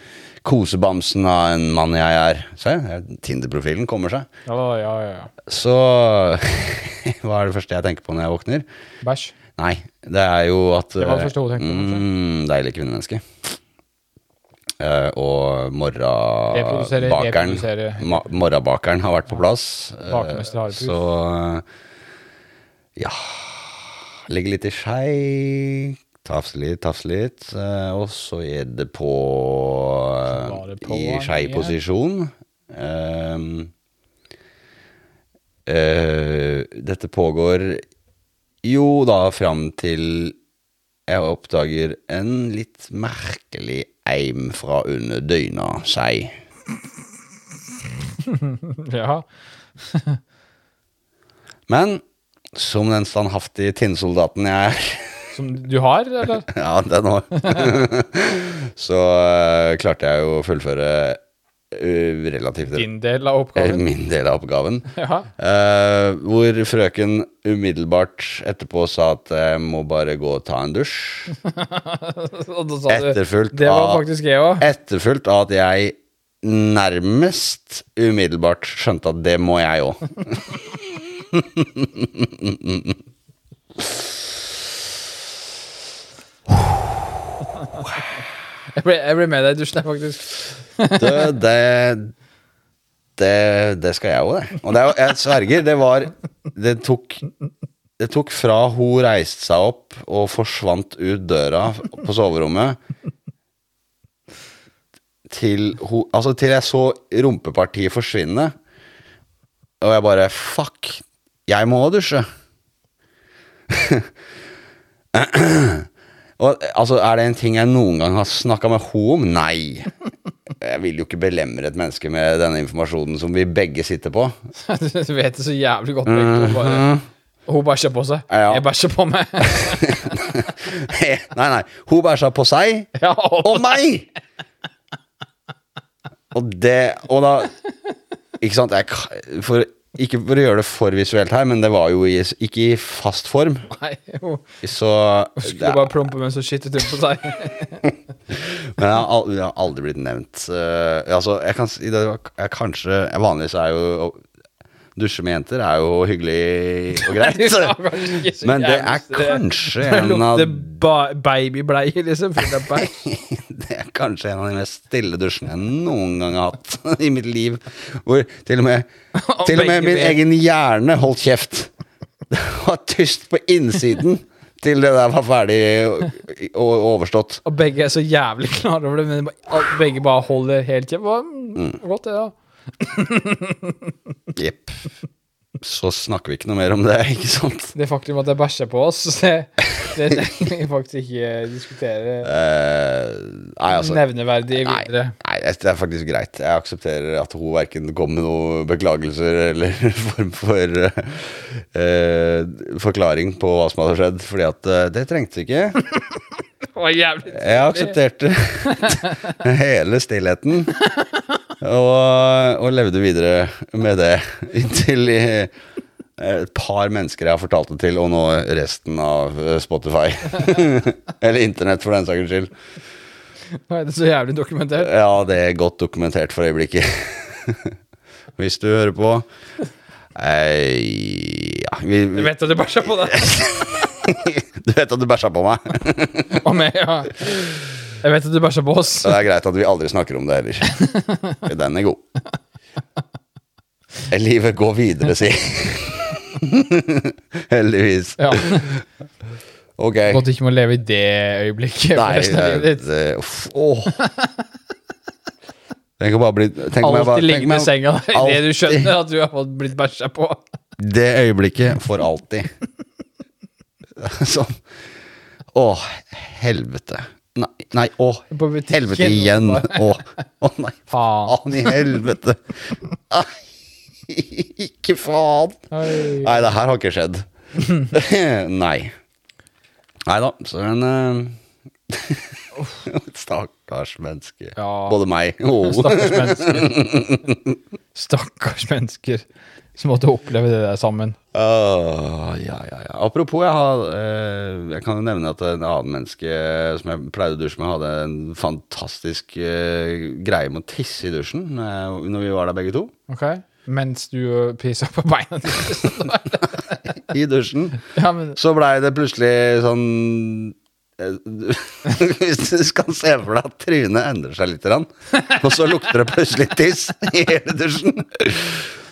kosebamsen av en mann jeg er. Se, Tinder-profilen kommer seg. Ja, ja, ja. ja. Så hva er det første jeg tenker på når jeg våkner? Bæsj. Nei, det er jo at Det var det første hun tenkte på, kanskje. Mm, deilig kvinnemenneske. Eh, og morrabakeren Reprodusere, reprodusere. ma- Morrabakeren har vært på plass. eh, Bakmester Harepus. så eh, ja Legge litt i skei. Tafse litt, tafse litt. eh, og så er det på, Så eh, var det på I han skeiposisjon. Um, Eh, dette pågår jo da fram til jeg oppdager en litt merkelig eim fra under døgna seg. Ja. Men som den standhaftige tinnsoldaten jeg er Som du har, eller? Ja, den òg. Så eh, klarte jeg jo å fullføre eh, relativt Din del av eh, oppgaven? min del av oppgaven. Ja. Eh, hvor frøken umiddelbart etterpå sa at jeg må bare gå og ta en dusj. Og da sa du Etterfulgt Det var av- faktisk jeg òg. Etterfulgt av at jeg nærmest umiddelbart skjønte at det må jeg òg. Jeg, ble- jeg ble med deg i dusjen, jeg, faktisk. Det, det, det, det skal jeg òg, det. Og det, er jo- jeg sverger, det var Det tok det tok fra hun reiste seg opp og forsvant ut døra på soverommet, til, hun, altså til jeg så rumpepartiet forsvinne, og jeg bare Fuck, jeg må også dusje. Og, altså, er det en ting jeg noen gang har snakka med henne om? Nei. Jeg vil jo ikke belemre et menneske med denne informasjonen som vi begge sitter på. Du vet det så jævlig godt. Bengt, og bare, hun bæsja på seg. Mhm. Ja. Jeg bæsjer på meg. nei, nei. Hun bæsja på seg Ja, og meg! Og det Og da Ikke sant? Jeg, ka- for, ikke for å gjøre det for visuelt her, men det var jo i, ikke i fast form. Nei, hun Så skulle bare plumpe mens hun skittet ut på seg. Men jeg har, al jeg har aldri blitt nevnt. Eh, altså, jeg kan si det var k- jeg kanskje jeg Vanligvis er jo å Dusje med jenter er jo hyggelig og Ja, greit. kanskje ikke så Men det jævlig er stress. kanskje Det en av lukter ba- babybleie, liksom. full av bæsj. Det er kanskje en av de mest stille dusjene jeg noen gang har hatt i mitt liv. Hvor til og med, til og med min egen hjerne holdt kjeft. Det var tyst på innsiden til det der var ferdig og- og overstått. Og begge er så jævlig klare over det, men bare- begge bare holder helt kjeft. Hva- Mm. Godt, det, da. Jepp. Så snakker vi ikke noe mer om det, ikke sant? Det faktum at jeg bæsjer på oss, det, det trenger vi faktisk ikke diskutere Eh, nei, altså nevneverdig Nei, videre. nei, det er faktisk greit. Jeg aksepterer at hun verken kom med noen beklagelser eller form for eh, eh, forklaring på hva som hadde skjedd, fordi at eh, det trengtes ikke. Det var jævlig Jeg aksepterte hele stillheten og, og levde videre med det inntil eh, et par mennesker jeg har fortalt det til, og nå resten av eh, Spotify. Eller internett, for den saks skyld. Nå er det så jævlig dokumentert. Ja, det er godt dokumentert for øyeblikket. Hvis du hører på. Eh, ja vi, Du vi, vet at du bæsja på deg? Du vet at du bæsja på meg? Og meg, ja. Jeg vet at du bæsja på oss. Så det er greit at vi aldri snakker om det heller. Den er god. Eh, Livet går videre, si. Heldigvis. Ja. Ok. Godt ikke må leve i det øyeblikket. for Nei, resten av det, livet ditt. det, uff, åh. Tenk å bare bli tenk om jeg bare- Alltid tenk om liggende i jeg- senga der idet du Alltid. skjønner at du har fått blitt bæsja på. Det øyeblikket for alltid. sånn. Å, helvete. Nei, nei å, På butikken. helvete igjen. Å, å nei, Faen. faen i helvete. Ai, Ikke faen. Oi. Nei, det her har ikke skjedd. nei. Nei da, så en eh, Stakkars menneske. Ja. Både meg Oh. og Stakkars mennesker. Stakkars mennesker som måtte oppleve det der sammen. Åh, Ah, ja, ja, ja. Apropos, jeg, har, eh, jeg kan jo nevne at en annen menneske som jeg pleide å dusje med, hadde en fantastisk eh, greie med å tisse i dusjen eh, når vi var der begge to. Ok? Mens du pissa på beina dine. I dusjen. Ja, men Så blei det plutselig sånn eh, Hvis du skal se for deg at trynet endrer seg litt, grann, og så lukter det plutselig tiss i hele dusjen.